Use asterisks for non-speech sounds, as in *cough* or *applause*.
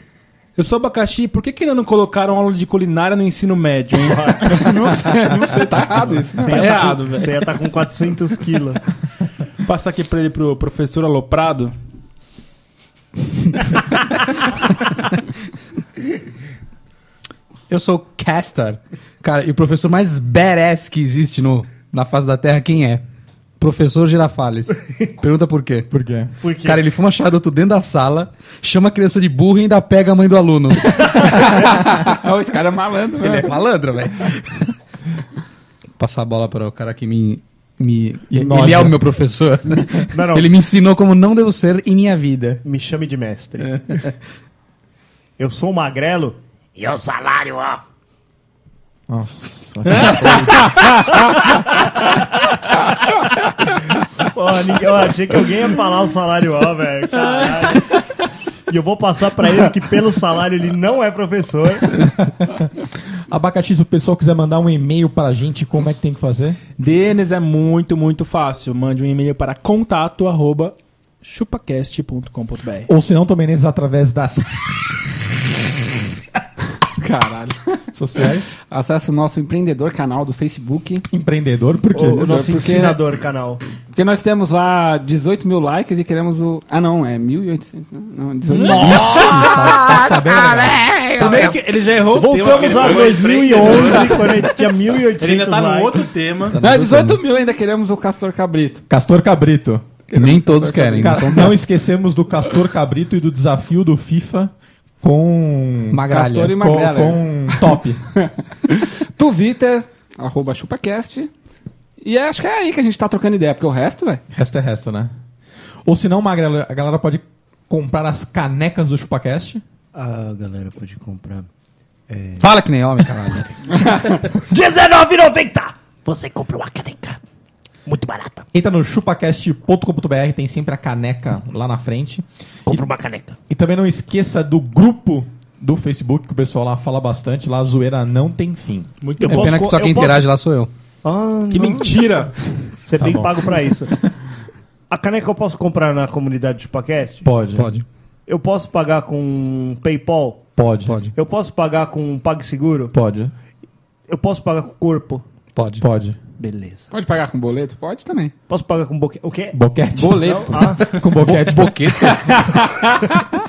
Eu sou abacaxi. Por que, que ainda não colocaram aula de culinária no ensino médio, hein? Não sei, não sei, tá errado isso. Tá errado, velho. Você ia estar com 400 quilos. Passar aqui pra ele pro professor Aloprado. Eu sou o Castor. Cara, e o professor mais badass que existe no, na face da Terra, quem é? Professor Girafales. Pergunta por quê. Por quê? Por quê? Cara, ele fuma charuto dentro da sala, chama a criança de burro e ainda pega a mãe do aluno. Ah, *laughs* Esse cara é malandro, Ele né? é malandro, velho. Passar a bola para o cara que me. me ele Enoja. é o meu professor. Não, não. Ele me ensinou como não devo ser em minha vida. Me chame de mestre. *laughs* Eu sou um magrelo. E o salário, ó. Nossa. Porra, ninguém- eu achei que alguém ia falar o salário, ó, velho. Caralho. E eu vou passar pra ele que pelo salário ele não é professor. Abacaxi, se o pessoal quiser mandar um e-mail pra gente, como é que tem que fazer? Denis é muito, muito fácil. Mande um e-mail para contato arroba chupacast.com.br. Ou se não, também neles através das *laughs* Caralho. sociais. Acesse o nosso empreendedor canal do Facebook, Empreendedor, por quê? né? O nosso porque- ensinador canal. porque nós temos lá 18 mil likes e queremos o... Ah, não, é 1.800, né? Não, 18 mil. né? É, Primeiro que ele já errou o tema, Voltamos ele a foi- 2011, quando ele tinha 1.800 Ele ainda tá likes. no outro tema. Não, é 18 mil ainda queremos o Castor Cabrito. Castor Cabrito. Nem todos querem. Ca- não esquecemos do Castor Cabrito e do desafio do FIFA com. Magralha. Castor e É, com, Magrela. com top. *laughs* Twitter, arroba ChupaCast. E acho que é aí que a gente tá trocando ideia, porque o resto, velho. resto é resto, né? Ou se não, Magrela, a galera pode comprar as canecas do ChupaCast. Ah, galera, pode comprar. Fala que nem homem, caralho. 19,90! você compra uma caneca muito barata. Entra no chupacast.com.br, tem sempre a caneca lá na frente. Compra uma caneca. E também não esqueça do grupo do Facebook, que o pessoal lá fala bastante, lá a zoeira não tem fim. Muito É pena que só quem interage lá Tá sou eu. Que mentira! Ah, Você tem bom. pago pra isso. *laughs* A caneca eu posso comprar na comunidade de podcast? Pode. Pode, Eu posso pagar com PayPal? Pode. pode, Eu posso pagar com PagSeguro? Pode. Eu posso pagar com corpo? pode. Pode. Beleza. Pode pagar com boleto? Pode também. Posso pagar com boque... o quê? Boquete. Boleto. Com boquete. Boquete.